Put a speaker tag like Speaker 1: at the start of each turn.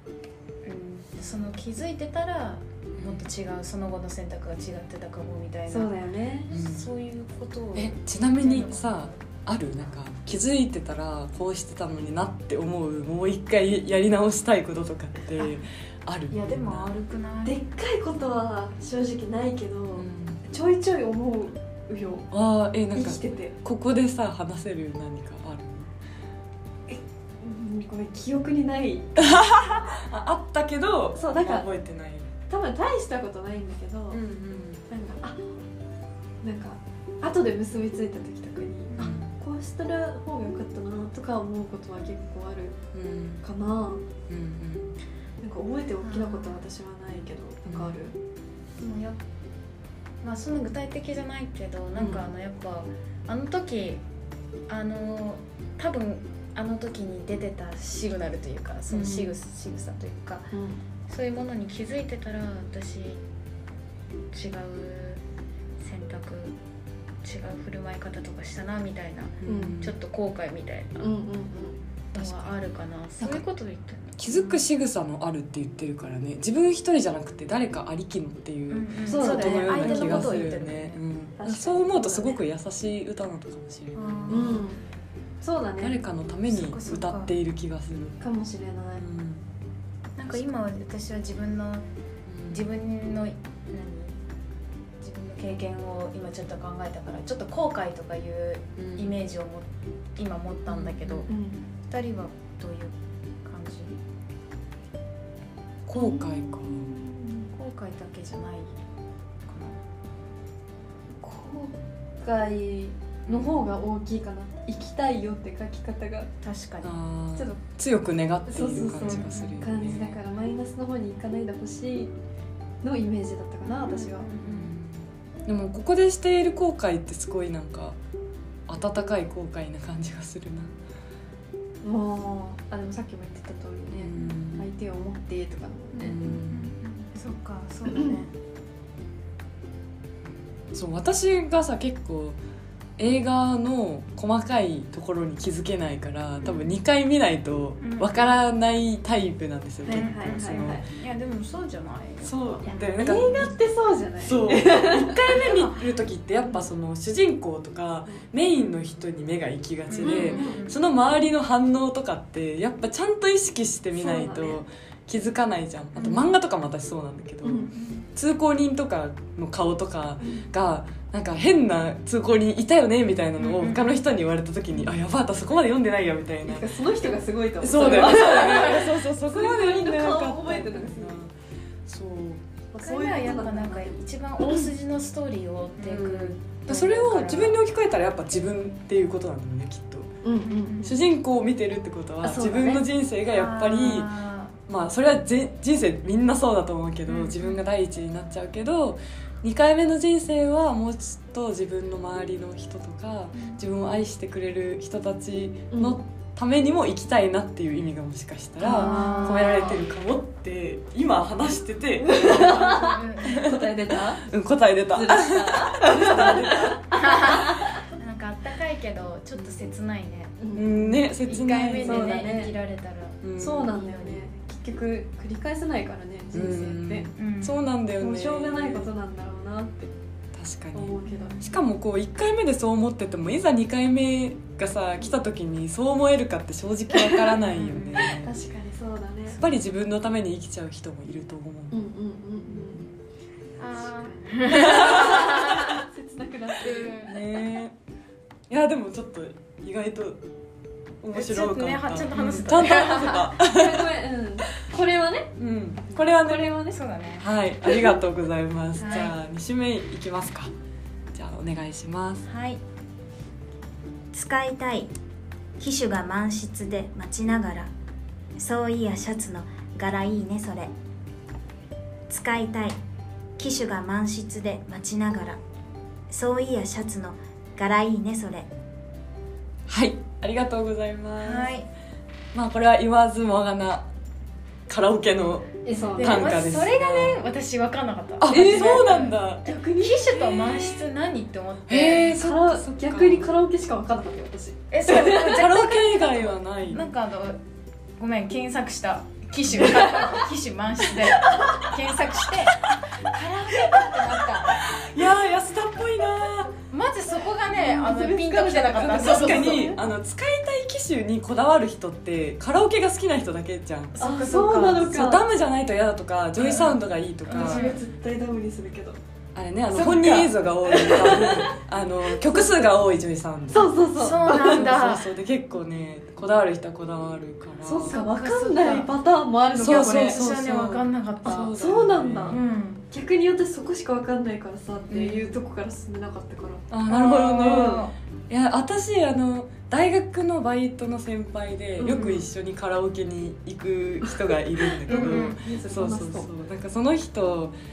Speaker 1: その気づいてたらもっと違うその後の選択が違ってたかもみたいな
Speaker 2: そうだよね
Speaker 3: うん
Speaker 1: そういうことを
Speaker 3: えちなみにさあるなんか気づいてたらこうしてたのになって思うもう一回やり直したいこととかってある
Speaker 1: いやでも悪くない
Speaker 2: でっかいことは正直ないけど、
Speaker 3: うん
Speaker 2: ちょいちょい思うよ
Speaker 3: あーえなん
Speaker 2: 生
Speaker 3: か
Speaker 2: きてて、
Speaker 3: ここでさ話せる何かある
Speaker 2: うん、ごめん記憶にない
Speaker 3: ああったけど
Speaker 2: そうなんか
Speaker 3: 覚えてない
Speaker 2: 多分大したことないんだけど、
Speaker 3: うん
Speaker 2: なんかあなんか後で結びついた時とかに
Speaker 3: うん
Speaker 2: あこうしたら方が良かったなとか思うことは結構ある
Speaker 3: うん
Speaker 2: かな
Speaker 3: うんうん
Speaker 2: なんか覚えて大きなことは私はないけどなんかある
Speaker 1: もうやっまあその具体的じゃないけどなんかあのやっぱあの時あの多分あの時に出てたシグナルというかその仕草、仕草というか
Speaker 2: うん
Speaker 1: そういうものに気づいてたら私違う選択違う振る舞い方とかしたなみたいな
Speaker 3: うん
Speaker 2: うん
Speaker 3: ち
Speaker 1: ち
Speaker 3: ょ
Speaker 1: ょ
Speaker 3: っ
Speaker 1: っ
Speaker 3: と
Speaker 1: と後悔みたいな
Speaker 2: うんうんうん
Speaker 1: のはあるかなそういうこと言ってんの
Speaker 3: 気づく仕草もあるって言ってるからね自分一人じゃなくて誰かありきのっていう、
Speaker 1: うん
Speaker 2: そうだね
Speaker 3: ことのような
Speaker 1: 相手
Speaker 3: 気
Speaker 1: の
Speaker 3: が
Speaker 1: ことを
Speaker 3: す
Speaker 1: 言
Speaker 3: る
Speaker 1: っ
Speaker 3: よ
Speaker 1: てる
Speaker 3: ね
Speaker 1: ね
Speaker 3: う
Speaker 2: 確か
Speaker 3: ん
Speaker 2: に
Speaker 3: そう思うとすごく優しい歌なのかもしれない
Speaker 2: うんそうだね
Speaker 3: 誰かのために歌っている気がする
Speaker 2: かもしれな
Speaker 3: う
Speaker 2: い
Speaker 3: ん
Speaker 1: なんか今私は自分の自分の何自分の経験を今ちょっと考えたからちょっと後悔とかいう
Speaker 3: うん
Speaker 1: イメージをも今持ったんだけど、
Speaker 3: うん
Speaker 2: うん
Speaker 1: 二人はどういう感じ
Speaker 3: 後悔か
Speaker 1: 後悔だけじゃないか
Speaker 2: 後悔の方が大きいかな行きたいよって書き方が
Speaker 1: な確かに
Speaker 3: あー
Speaker 2: ちょっと
Speaker 3: 強く願ってい
Speaker 2: そうそう
Speaker 3: る
Speaker 2: そう
Speaker 3: 感じがするよね
Speaker 2: 感じだからマイナスの方に行かないでほしいのイメージだったかな私は
Speaker 3: うんでもここでしている後悔ってすごいなんか温かい後悔な感じがするな、
Speaker 2: もうあでもさっきも言ってた通りね、
Speaker 3: うん
Speaker 2: 相手を思ってとかだもんね、
Speaker 1: そっかそうだね
Speaker 3: そう私がさ結構映画の細かいところに気づけないから多分2回見ないとわからないタイプなんですよ、
Speaker 2: はいはい
Speaker 3: 結構その、
Speaker 2: はいはい
Speaker 1: いやでもそうじゃない
Speaker 3: そう
Speaker 2: いや
Speaker 3: でなんか
Speaker 2: 映画ってそうじゃない
Speaker 3: そう1回目見る時ってやっぱその主人公とかメインの人に目が行きがちで、
Speaker 1: うん
Speaker 3: その周りの反応とかってやっぱちゃんと意識してみない
Speaker 2: そうだ
Speaker 3: と気づかないじゃん、あと
Speaker 1: うん
Speaker 3: 漫画とかも私そうなんだけど、
Speaker 2: うん
Speaker 3: 通行人とかの顔とかがなんか変な通行人いたよねみたいなのを
Speaker 1: うん
Speaker 3: 他の人に言われた時に「あやばあたそこまで読んでないよ」みた いな
Speaker 2: てかその人がすごいと思う
Speaker 3: そうだよねそうだよねそうそうそこまで読んでなか
Speaker 2: 通行人の顔
Speaker 3: っ
Speaker 2: 覚
Speaker 3: た
Speaker 2: えてるんですね
Speaker 3: そう
Speaker 1: それはやっぱなんか一番大筋のストーリーを追っていく、
Speaker 3: だからそれを自分に置き換えたらやっぱ自分っていうことなんだよねきっと
Speaker 2: うんうん
Speaker 3: 主人公を見てるってことは
Speaker 2: あそう
Speaker 3: 自
Speaker 2: だね
Speaker 3: 分の人生がやっぱり
Speaker 1: あ
Speaker 3: まあそれはぜ人生みんなそうだと思うけど、
Speaker 1: うん
Speaker 3: 自分が第一になっちゃうけど2回目の人生はもうちょっと自分の周りの人とか自分を愛してくれる人たちのためにも生きたいなっていう意味がもしかしたら
Speaker 1: あ
Speaker 3: 込められてるかもって今話してて、
Speaker 1: ーうん
Speaker 2: 答え出た
Speaker 3: うん、答え出た。
Speaker 1: なんかあったかいけどちょっと切ないね
Speaker 3: うんね切
Speaker 1: 1
Speaker 3: な
Speaker 1: 回
Speaker 3: い
Speaker 1: 目で
Speaker 2: そうだ
Speaker 1: ね
Speaker 2: ね
Speaker 1: 生きられたら
Speaker 3: うん
Speaker 2: そうなんだよね結局繰り返せないからね人生って
Speaker 1: うん
Speaker 3: そうなんだよ
Speaker 2: もう
Speaker 3: ね
Speaker 2: しょうがないことなんだろうなって
Speaker 3: 確確かに
Speaker 2: 思うけど
Speaker 3: しかもこう1回目でそう思っててもいざ2回目がさ来た時にそう思えるかって正直わからないよね
Speaker 2: 確かにそうだね
Speaker 3: やっぱり自分のために生きちゃう人もいると思う、
Speaker 2: うんうんうんうん
Speaker 1: あ
Speaker 2: 確かに切なくなってる
Speaker 3: ねえいやでもちょっと意外と面白かった、
Speaker 1: ちょっとねはちゃんと
Speaker 3: うん
Speaker 1: 話せ
Speaker 3: ちゃ
Speaker 1: た
Speaker 3: んと話せた、
Speaker 2: ごめん、うん、これはね
Speaker 3: うん、これは
Speaker 2: こ
Speaker 3: ね
Speaker 2: れはね
Speaker 1: そうだね
Speaker 3: はいありがとうございます、
Speaker 1: はい
Speaker 3: じゃあ2週目いきますかじゃあお願いします
Speaker 4: はい使いたい機種が満室で待ちながらそういやシャツの柄いいねそれ使いたい機種が満室で待ちながらそういやシャツの柄いいねそれ
Speaker 3: はいありがとうございます、
Speaker 4: はい
Speaker 3: まあこれは言わずもがなカラオケの
Speaker 5: えそう
Speaker 3: 短歌です、
Speaker 1: それがね私分かんなかった
Speaker 3: あ、えそうなんだ
Speaker 2: 逆
Speaker 1: 機
Speaker 2: に
Speaker 1: 種と満室何って思って
Speaker 3: へえ
Speaker 1: え
Speaker 3: そ
Speaker 2: カ
Speaker 3: っ
Speaker 2: ラ
Speaker 3: か
Speaker 2: オ
Speaker 3: そっか
Speaker 2: 逆にカラオケしか分かんなかったよ私
Speaker 1: そう
Speaker 3: カラオケ以外は ない
Speaker 1: なんかあのごめん検索した機種機種満室で検索してカラオケだってなった
Speaker 3: いやー安田っぽいな
Speaker 1: まずそこがねあ
Speaker 2: そ
Speaker 1: の
Speaker 2: れ
Speaker 1: ピンときてなかった
Speaker 3: ー
Speaker 1: そ
Speaker 3: 確
Speaker 1: うそうそ
Speaker 3: か
Speaker 1: う
Speaker 3: にあの使いたい機種にこだわる人ってカラオケが好きな人だけじゃん
Speaker 1: そっか
Speaker 2: あ
Speaker 1: そっか
Speaker 2: そうなの
Speaker 3: そう
Speaker 2: か
Speaker 3: ダムじゃないと嫌だとかジョイサウンドがいいとか
Speaker 2: 私は絶対ダムにするけど
Speaker 3: あれねあの
Speaker 1: そっか
Speaker 3: 本人映像が多い 多分あの曲数が多いジョイサウンド
Speaker 2: そうそう
Speaker 1: そう
Speaker 2: そう
Speaker 1: なんだ
Speaker 3: そうそうそうで結構ねこだわる人はこだわるから
Speaker 2: そっか
Speaker 1: う
Speaker 2: 分かんないパターンもあるの
Speaker 3: そ
Speaker 2: か
Speaker 3: う
Speaker 2: こ
Speaker 3: そう
Speaker 2: れ
Speaker 3: そう
Speaker 1: 私はね分かんなかった
Speaker 3: そう
Speaker 2: そうなんだ
Speaker 1: うん
Speaker 2: 逆に私そこしか分かんないからさっていうとこから進めなかったから
Speaker 3: あなるほどね
Speaker 1: あ
Speaker 3: いや私あの大学のバイトの先輩で
Speaker 2: うん
Speaker 3: よく一緒にカラオケに行く人がいるんだけど、
Speaker 1: うんうん
Speaker 3: そうそうそうなんかその人